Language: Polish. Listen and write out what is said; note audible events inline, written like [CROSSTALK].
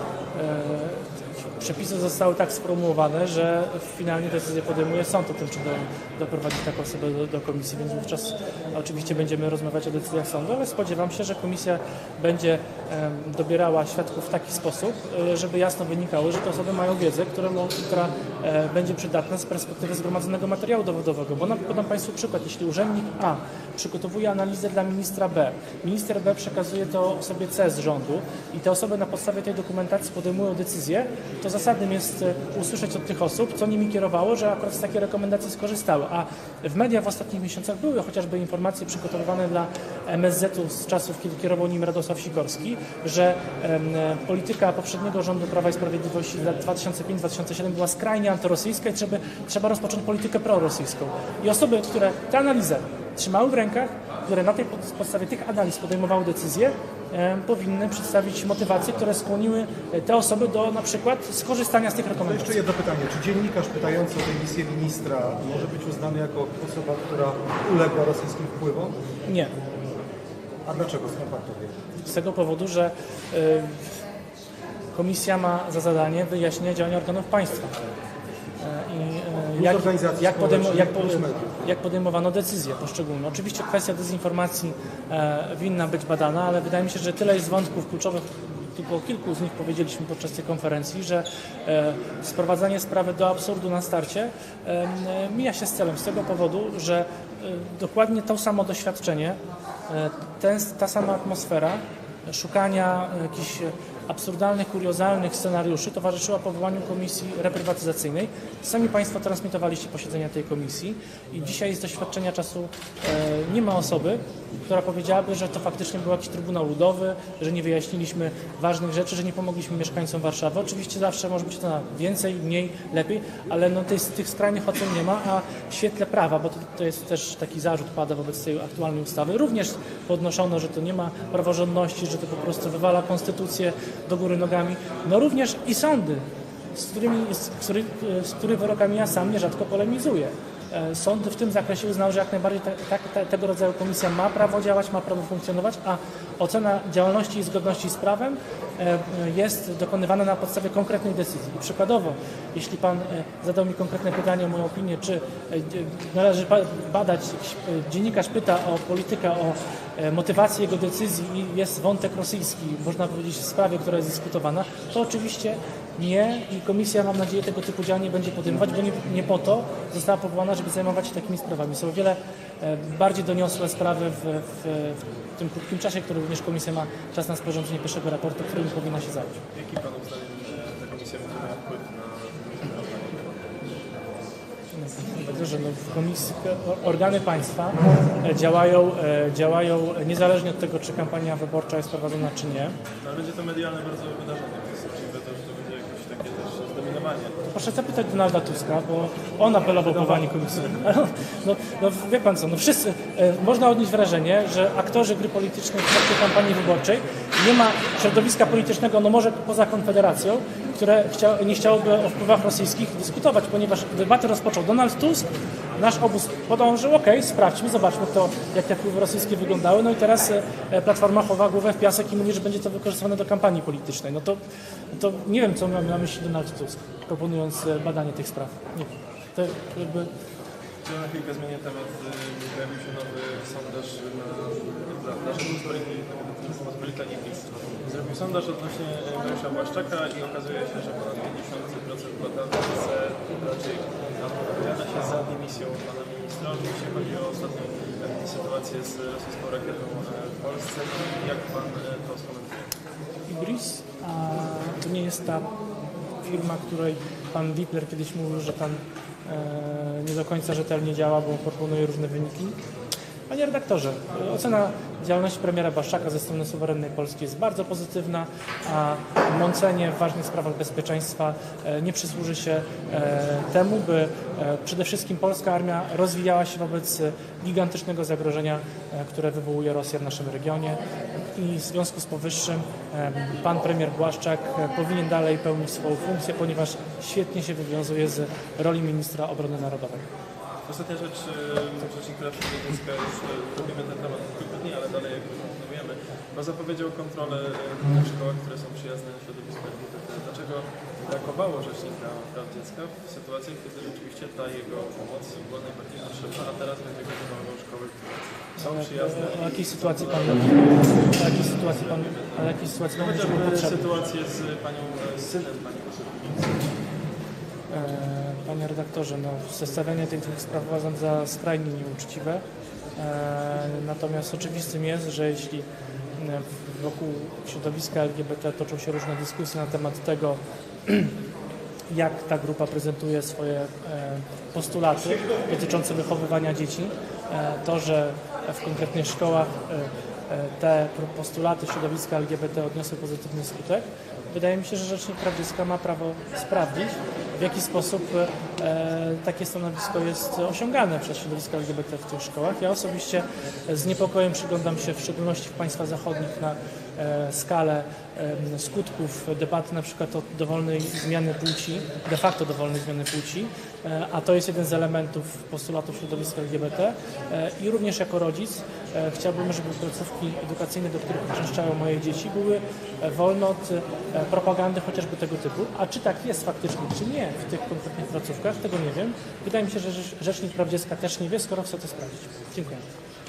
Przepisy zostały tak sformułowane, że finalnie decyzję podejmuje sąd o tym, czy do, taką osobę do, do komisji, więc wówczas oczywiście będziemy rozmawiać o decyzjach sądu, ale spodziewam się, że komisja będzie dobierała świadków w taki sposób, e, żeby jasno wynikało, że te osoby mają wiedzę, która, która e, będzie przydatna z perspektywy zgromadzonego materiału dowodowego. Bo na, podam Państwu przykład. Jeśli urzędnik A przygotowuje analizę dla ministra B, minister B przekazuje to osobie C z rządu i te osoby na podstawie tej dokumentacji podejmują decyzję, to zasadnym jest e, usłyszeć od tych osób, co nimi kierowało, że akurat z takiej rekomendacji skorzystały. A w mediach w ostatnich miesiącach były chociażby informacje przygotowywane dla MSZ-u z czasów, kiedy kierował nim Radosław Sikorski, że e, polityka poprzedniego rządu Prawa i Sprawiedliwości z lat 2005-2007 była skrajnie antyrosyjska i trzeba, trzeba rozpocząć politykę prorosyjską. I osoby, które tę analizę trzymały w rękach, które na tej pod- podstawie tych analiz podejmowały decyzje, powinny przedstawić motywacje, które skłoniły e, te osoby do na przykład skorzystania z tych To rekomendacji. jeszcze jedno pytanie. Czy dziennikarz pytający o tę misję ministra może być uznany jako osoba, która uległa rosyjskim wpływom? Nie. A dlaczego? Skąd pan to wie? Z tego powodu, że y, komisja ma za zadanie wyjaśnienie działania organów państwa. E, I y, jak, jak, społecznych, jak, jak podejmowano decyzje poszczególne. Oczywiście kwestia dezinformacji e, winna być badana, ale wydaje mi się, że tyle jest wątków kluczowych, tylko o kilku z nich powiedzieliśmy podczas tej konferencji, że e, sprowadzanie sprawy do absurdu na starcie e, mija się z celem z tego powodu, że e, dokładnie to samo doświadczenie, e, ten, ta sama atmosfera szukania jakichś absurdalnych, kuriozalnych scenariuszy towarzyszyła powołaniu komisji reprywatyzacyjnej. Sami Państwo transmitowaliście posiedzenia tej komisji i dzisiaj z doświadczenia czasu e, nie ma osoby, która powiedziałaby, że to faktycznie był jakiś Trybunał Ludowy, że nie wyjaśniliśmy ważnych rzeczy, że nie pomogliśmy mieszkańcom Warszawy. Oczywiście zawsze może być to na więcej, mniej, lepiej, ale no tej, tych skrajnych ocen nie ma, a w świetle prawa, bo to, to jest też taki zarzut pada wobec tej aktualnej ustawy, również podnoszono, że to nie ma praworządności, że to po prostu wywala konstytucję do góry nogami. No również i sądy, z którymi, z, których, z których wyrokami ja sam nierzadko polemizuję. E, Sąd w tym zakresie uznał, że jak najbardziej tak, te, tego rodzaju komisja ma prawo działać, ma prawo funkcjonować, a ocena działalności i zgodności z prawem e, jest dokonywana na podstawie konkretnej decyzji. Przykładowo, jeśli Pan e, zadał mi konkretne pytanie o moją opinię, czy należy ba- badać, dziennikarz pyta o politykę, o motywację jego decyzji i jest wątek rosyjski, można powiedzieć, w sprawie, która jest dyskutowana, to oczywiście nie i komisja, mam nadzieję, tego typu działań nie będzie podejmować, bo nie, nie po to została powołana, żeby zajmować się takimi sprawami. Są o wiele e, bardziej doniosłe sprawy w, w, w tym krótkim czasie, który również komisja ma czas na sporządzenie pierwszego raportu, którym powinna się zająć. Jaki Pana zdaniem ta komisja będzie miała wpływ na Dlatego, że no organy państwa e, działają, e, działają niezależnie od tego, czy kampania wyborcza jest prowadzona, czy nie. No, ale będzie to medialne bardzo wydarzenie, to, że to będzie jakieś takie też zdominowane głosowanie. Proszę zapytać Donalda Tuska, bo on apelował o powołanie komisji. [LAUGHS] No, no wie pan co, no wszyscy, e, można odnieść wrażenie, że aktorzy gry politycznej w trakcie kampanii wyborczej nie ma środowiska politycznego, no może poza Konfederacją, które chcia, nie chciałoby o wpływach rosyjskich dyskutować, ponieważ debatę rozpoczął Donald Tusk, nasz obóz podążył, okej, sprawdźmy, zobaczmy to, jak te wpływy rosyjskie wyglądały, no i teraz e, Platforma chowa głowę w piasek i mówi, że będzie to wykorzystywane do kampanii politycznej. No to, to nie wiem, co ma na myśli Donald Tusk, proponując e, badanie tych spraw. Nie wiem. To jakby Chciałem na chwilkę zmienię temat. Y, Pojawił się nowy sondaż na, dla, Rzeczpospolita Nipis. Zrobił sondaż odnośnie y, Mariusza Błaszczaka i okazuje się, że ponad 50% badanych raczej opowiada się za dymisją pana ministra. Oczywiście chodzi o ostatnią e, sytuację z rosyjską rakietą e, w Polsce. Jak pan e, to skomentuje? Ibris, to nie jest ta firma, której pan Wipler kiedyś mówił, że tam e, nie do końca rzetelnie działa, bo proponuje różne wyniki. Panie redaktorze, ocena działalności premiera Błaszczaka ze strony suwerennej Polski jest bardzo pozytywna, a mącenie w ważnych sprawach bezpieczeństwa e, nie przysłuży się e, temu, by e, przede wszystkim polska armia rozwijała się wobec gigantycznego zagrożenia, które wywołuje Rosja w naszym regionie i w związku z powyższym pan premier Błaszczak powinien dalej pełnić swoją funkcję, ponieważ świetnie się wywiązuje z roli ministra obrony narodowej. Ostatnia rzecz, Rzecznik Praw Człowieka, już y, robimy ten temat kilku dni, ale dalej jakby kontynuujemy. No zapowiedział kontrolę y, na szkołach, które są przyjazne środowisku LGBT. Dlaczego brakowało Rzecznika Praw Dziecka w sytuacjach, kiedy rzeczywiście ta jego pomoc była najbardziej potrzebna, a teraz będzie kontrolował szkoły, które są przyjazne. O jakiej sytuacji pan o jakiej sytuacji pan, o jakiej sytuacji pan Chociażby sytuację z panią, z synem pani poseł. E, Panie redaktorze, no, zestawianie tych dwóch spraw uważam za skrajnie nieuczciwe. E, Natomiast oczywistym jest, że jeśli e, wokół środowiska LGBT toczą się różne dyskusje na temat tego, [CLEARS THROAT] jak ta grupa prezentuje swoje e, postulaty dotyczące wychowywania dzieci, e, to, że w konkretnych szkołach e, e, te postulaty środowiska LGBT odniosły pozytywny skutek, wydaje mi się, że Rzecznik Praw Dziecka ma prawo sprawdzić, w jaki sposób e, takie stanowisko jest osiągane przez środowisko LGBT w tych szkołach. Ja osobiście z niepokojem przyglądam się w szczególności w państwach zachodnich na e, skalę skutków debaty na przykład o dowolnej zmiany płci, de facto dowolnej zmiany płci, e, a to jest jeden z elementów postulatów środowiska LGBT i również jako rodzic chciałbym, żeby placówki edukacyjne, do których uczęszczają moje dzieci, były e, wolne od e, propagandy chociażby tego typu. A czy tak jest faktycznie, czy nie w tych konkretnych placówkach, tego nie wiem. Wydaje mi się, że Rzecz- Rzecznik Praw Dziecka też nie wie, skoro chce to sprawdzić. Dziękuję.